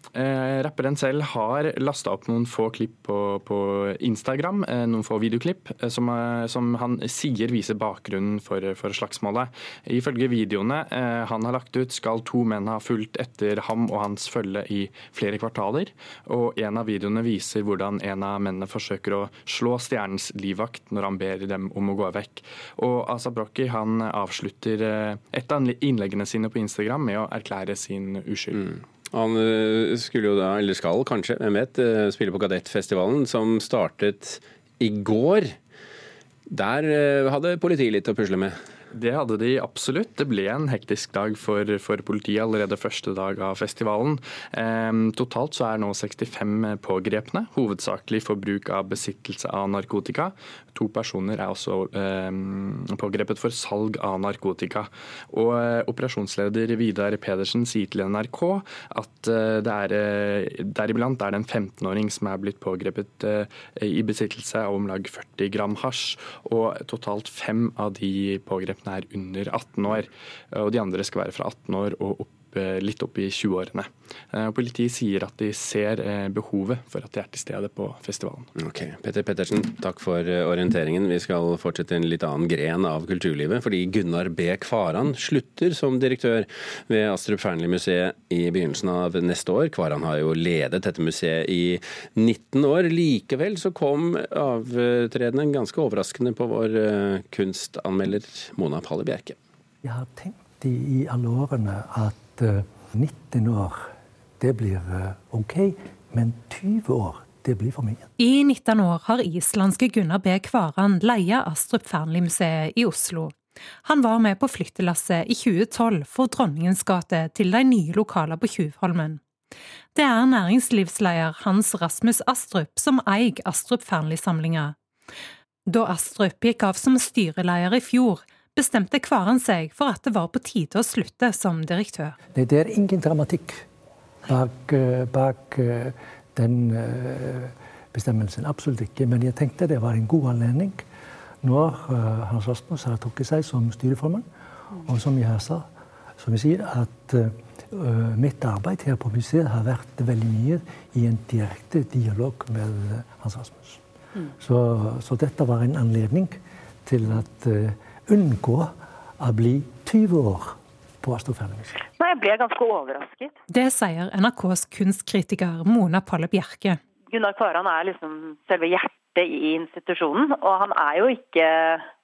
Eh, rapperen selv har lasta opp noen få klipp på, på Instagram, eh, noen få videoklipp, eh, som, eh, som, han sier viser bakgrunnen for, for, slagsmålet. Ifølge videoene eh, han har lagt ut, skal to menn ha fulgt etter ham og hans følge i flere kvartaler. Og en av videoene viser hvordan en av mennene forsøker å slå stjernens livvakt når han ber dem om å gå vekk. Og Asa Brocki han avslutter eh, et av innleggene sine på Instagram med å erklære sin uskyld. Mm. Han eh, skulle jo da, eller skal kanskje, hvem vet, eh, spille på Kadettfestivalen, som startet i går. Der eh, hadde politiet litt å pusle med. Det hadde de absolutt. Det ble en hektisk dag for, for politiet allerede første dag av festivalen. Eh, totalt så er nå 65 pågrepne, hovedsakelig for bruk av besittelse av narkotika. To personer er også eh, pågrepet for salg av narkotika. Og eh, Operasjonsleder Vidar Pedersen sier til NRK at eh, det er eh, deriblant er det en 15-åring som er blitt pågrepet eh, i besittelse av om lag 40 gram hasj. Og totalt fem av de pågrepne guttene er under 18 år. Og de andre skal være fra 18 år og opp Eh, litt opp i 20-årene. Eh, politiet sier at de ser eh, behovet for at de er til stede på festivalen. Ok, Petter Pettersen, takk for orienteringen. Vi skal fortsette en litt annen gren av kulturlivet. Fordi Gunnar B. Kvaran slutter som direktør ved Astrup Fearnley-museet i begynnelsen av neste år. Kvaran har jo ledet dette museet i 19 år. Likevel så kom avtredenen ganske overraskende på vår kunstanmelder Mona Palle Bjerke. Jeg har tenkt i alle årene at 19 eh, år, det blir eh, OK, men 20 år det blir for mye. I 19 år har islandske Gunnar B. Kvaran leia Astrup Fearnley-museet i Oslo. Han var med på flyttelasset i 2012 for Dronningens gate til de nye lokalene på Tjuvholmen. Det er næringslivsleder Hans Rasmus Astrup som eier Astrup Fearnley-samlinga. Da Astrup gikk av som styreleder i fjor, bestemte Kvaren seg for at det var på tide å slutte som direktør. Det er ingen dramatikk bak, eh, bak eh, den eh, bestemmelsen. Absolutt ikke. Men jeg tenkte det var en god anledning når Hans Rasmus har trukket seg som styreformann. Og som jeg sa, som jeg sier, at uh, mitt arbeid her på museet har vært veldig mye i en direkte dialog med Hans Rasmus. Mm. Så, så, dette var en anledning til at uh, unngå å bli 20 år på astroferiemuseet? Jeg ble ganske overrasket. Det sier NRKs kunstkritiker Mona Palle Bjerke. Gunnar Kvaran er liksom selve hjertet i institusjonen, og han er jo ikke